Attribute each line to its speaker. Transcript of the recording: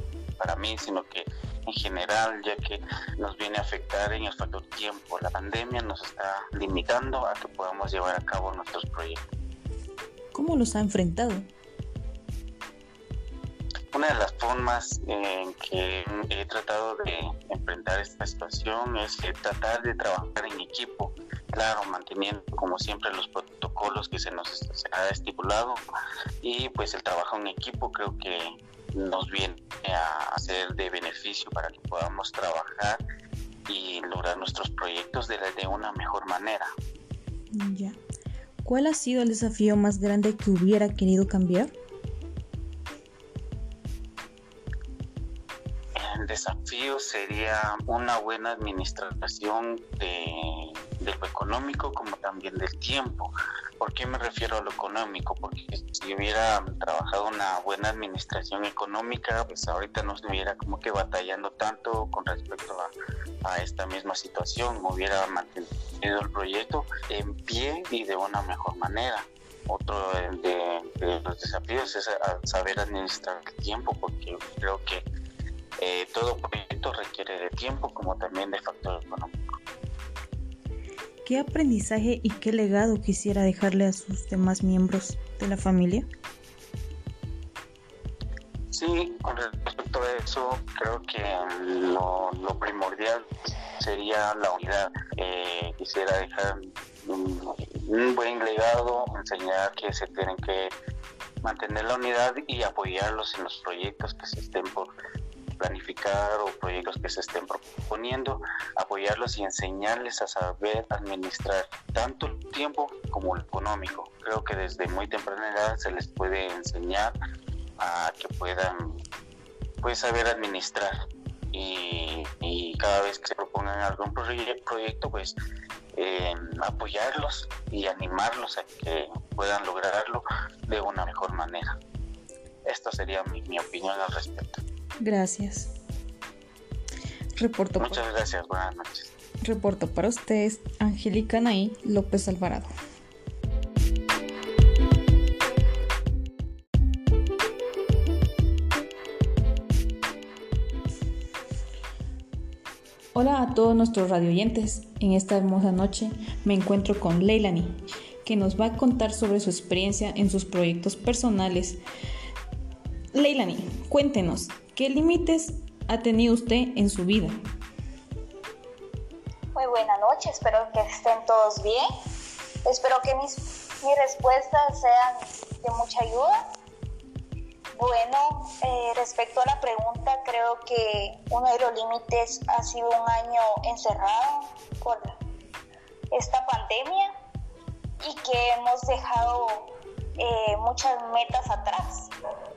Speaker 1: para mí, sino que en general, ya que nos viene a afectar en el factor tiempo. La pandemia nos está limitando a que podamos llevar a cabo nuestros proyectos.
Speaker 2: ¿Cómo los ha enfrentado?
Speaker 1: una de las formas en que he tratado de enfrentar esta situación es tratar de trabajar en equipo, claro, manteniendo como siempre los protocolos que se nos ha estipulado y pues el trabajo en equipo creo que nos viene a ser de beneficio para que podamos trabajar y lograr nuestros proyectos de, de una mejor manera.
Speaker 2: Ya. ¿Cuál ha sido el desafío más grande que hubiera querido cambiar?
Speaker 1: El desafío sería una buena administración de, de lo económico como también del tiempo. ¿Por qué me refiero a lo económico? Porque si hubiera trabajado una buena administración económica, pues ahorita no estuviera como que batallando tanto con respecto a, esta misma situación, hubiera mantenido el proyecto en pie y de una mejor manera. Otro de, de los desafíos es saber administrar el tiempo, porque creo que eh, todo proyecto requiere de tiempo como también de factor económico.
Speaker 2: ¿Qué aprendizaje y qué legado quisiera dejarle a sus demás miembros de la familia?
Speaker 1: Sí, con respecto a eso, creo que lo, primordial sería la unidad. Eh, quisiera dejar un, un, buen legado, enseñar que se tienen que mantener la unidad y apoyarlos en los proyectos que se estén por planificar o proyectos que se estén proponiendo, apoyarlos y enseñarles a saber administrar tanto el tiempo como el económico. Creo que desde muy temprana edad se les puede enseñar a que puedan pues, saber administrar y, cada vez que se propongan algún proyecto pues eh, apoyarlos y animarlos a que puedan lograrlo de una mejor manera. Esta sería mi opinión al respecto.
Speaker 2: Gracias. Reporto
Speaker 1: Muchas gracias, buenas noches.
Speaker 2: Reporto para ustedes, Angélica Nay López Alvarado. Hola a todos nuestros radioyentes. En esta hermosa noche me encuentro con Leilani, que nos va a contar sobre su experiencia en sus proyectos personales. Leilani, cuéntenos, ¿Qué límites ha tenido usted en su vida?
Speaker 3: Muy buena noche, espero que estén todos bien. Espero que mis, mis respuestas sean de mucha ayuda. Bueno, eh, respecto a la pregunta, creo que uno de los límites ha sido un año encerrado por esta pandemia y que hemos dejado eh, muchas metas atrás.